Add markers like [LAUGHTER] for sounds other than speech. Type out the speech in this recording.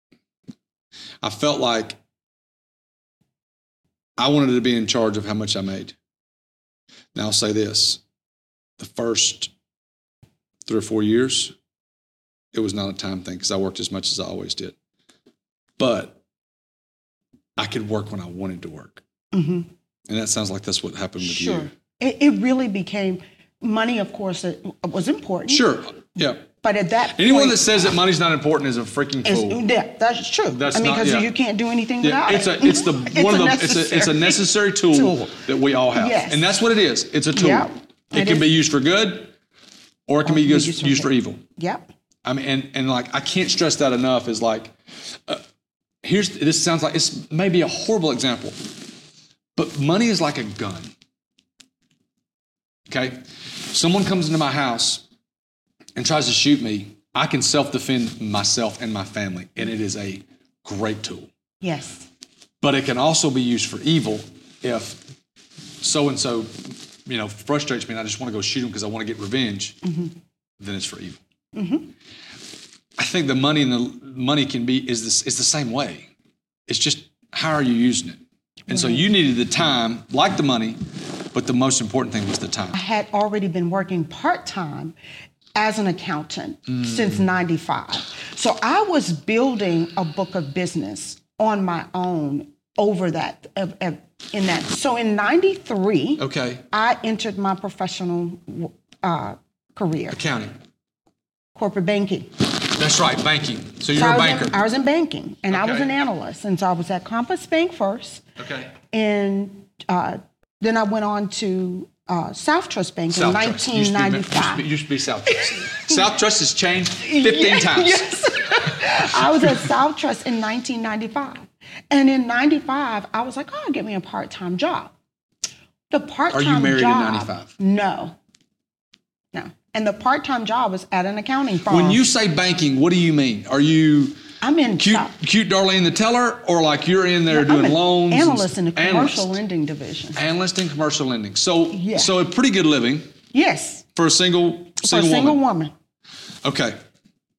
I felt like I wanted to be in charge of how much I made. Now I'll say this: the first three or four years, it was not a time thing because I worked as much as I always did, but I could work when I wanted to work. Mm-hmm. hmm And that sounds like that's what happened with Sure. you. It, it really became, money, of course, it, was important. Sure. Yeah. But at that Anyone point, that says that money's not important is a freaking It's, fool. yeah, that's true. That's I mean, not- because yeah. you can't do anything Yeah, without it's it. a [LAUGHS] it's the [LAUGHS] one of the it's a it's a necessary. necessary tool, tool. that we all have, Yes. and that's what it is. It's a tool. Yeah, it, it can is. be used for good, or it can be used, used, used for for bad. evil. Yep. I mean, and and like I can't stress that enough. Is like, uh, here's this sounds like it's maybe a horrible example, but money is like a gun. Okay, someone comes into my house and tries to shoot me. I can self defend myself and my family, and it is a great tool. Yes. But it can also be used for evil if so and so, you know, frustrates me and I just want to go shoot him because I want to get revenge. Then it's for evil. I think the money and the money can be is this is the same way. It's just how are you using it. And so you needed the time, like the money, but the most important thing was the time. I had already been working part time as an accountant Mm. since 95. So I was building a book of business on my own over that of- of- in that. So in 93, Okay, I entered my professional uh, career, accounting. corporate banking. That's right, banking. So you're So a I was in- banker. I was in banking and I was Okay. an analyst. And so I was at Compass Bank first. okay. And uh, then I went on to uh, South Trust Bank in South Trust. Used to be- 1995. Used to be South Trust. South Trust has changed 15 times. [LAUGHS] Yes. [LAUGHS] I was at South Trust in 1995. And in 95, I was like, oh, get me a part time job. The part time job. married in 95? No. No. And the part time job was at an accounting firm. When you say banking, what do you mean? Are you I'm in cute, South- cute Darlene the teller, or like you're in there I'm doing an loans? and- Analyst in the commercial analyst, lending division. analyst in commercial lending. So, Yeah. so a pretty good living Yes. for a single For a single, single woman. woman. Okay,